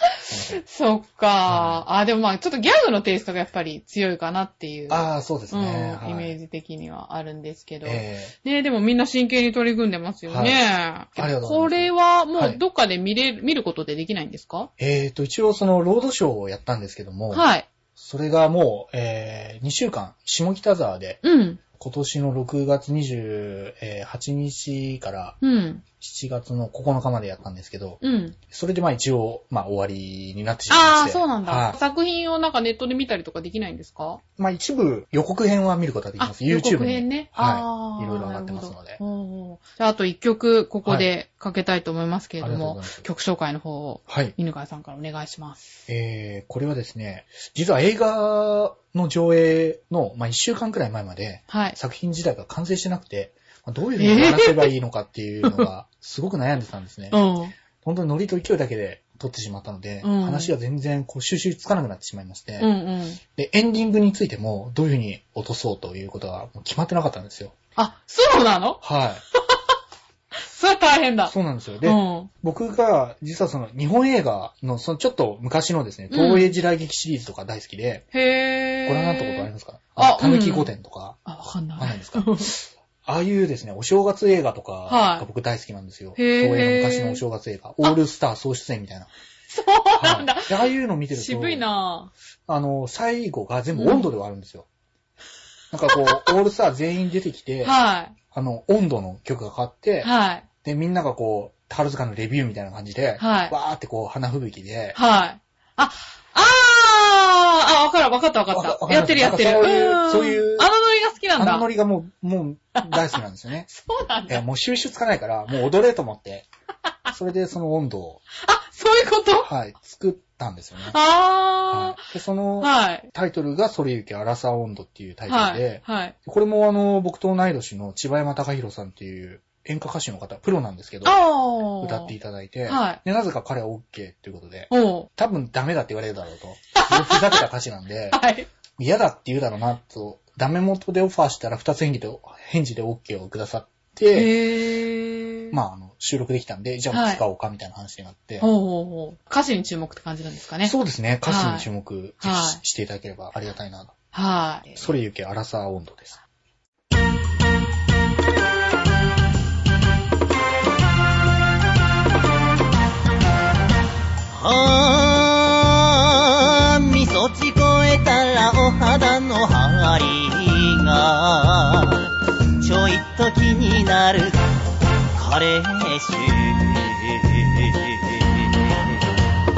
そっか。あ、でもまあ、ちょっとギャグのテイストがやっぱり強いかなっていう。せんああ、そうですね。うん、イメージ。ジ的にはあるんですけど。えねでもみんな真剣に取り組んでますよね。はいありがとうございますこれはもはういどっかで見れる、見ることでできないんですかーえーと、一応その、ロードショーをやったんですけども、はい。それがもう、え2週間、下北沢で、うん。今年の6月28日からうん。 7月の9日までやったんですけど、うん。それでまあ一応、まあ終わりになってしまいまあしあ、て。そうなんだ、はい作品をなんかネットで見たりとかできないんですかまあ一部予告編は見ることができます。あ予 YouTube 告に。編ね。あはーい。いろいろ上がってますので。おうおうじゃあ、あと一曲、ここでかけたいと思いますけれども、はいありがとうございます曲紹介の方を、はい。犬飼さんからお願いします。えー、これはですね、実は映画の上映の、まあ一週間くらい前まで、はい。作品自体が完成してなくて、まあどういうふうに話せばいいのかっていうのが、すごく悩んでたんですね。うん。本当にノリと勢いだけで撮ってしまったので、うん話が全然こう収集つかなくなってしまいまして、うんうん。で、エンディングについてもどういうふうに落とそうということがもう決まってなかったんですよ。あ、そうなのはそれは大変い。だ。そうなんですよ。うで、ん。僕が実はその日本映画のそのちょっと昔のですね、東映時代劇シリーズとか大好きで、へー。ご覧になったことありますかあたぬきうん御殿とか、あ、わかんわかなんないい。ですかああいうですね、お正月映画とかはいが僕大好きなんですよ。へー東映の昔のお正月映画、オールスター総出演みたいな。そうなんだは。いでああいうの見てると、 渋いなぁ。あの、最後が全部温度ではあるんですよ。なんかこう、オールスター全員出てきて、はあの、温度の曲が変わっい。て、はい。で、みんながこう、宝塚のレビューみたいな感じで、はいわーってこう、花吹雪で、はい。あ、あーあ、わかる、わかった、わかわっわた。かりやまっすてる、やってる。なんかそういうんそういうあのノリが好きなあんのノだ。。リがもう、もう、大好きなんですよねそうなんえ、だ。もう収集つかないから、もう踊れと 思って、それでその温度を、あ、そういうことはい、作ったんですよね。あはいで、そー。の、はい。タイトルが、それゆきアラサー温度っていうタイトはルいで。、はい。これもあの、僕と同い年の千葉山隆弘さんっていう演歌歌手の方、プロなんですけど、あー。歌っていただいて、はいで、なぜか彼は OK っていうことで、おう。 多分ダメだって言われるだろうと。ふざけた歌詞なんで、はい。嫌だって言うだろうなとダメ元でオファーしたら二つ返事で、返事で OK をくださって、へー。まあ、あの、収録できたんで、じゃあ使おうかみたいな話になって、ほうほうほう。歌詞に注目って感じなんですかね。そうですね、歌詞に注目し,、はいていただければありがたいな。はい。それゆけ、アラサー温度です。あー、みそちこえたらお肌の張りが、ちょいと気になる彼氏。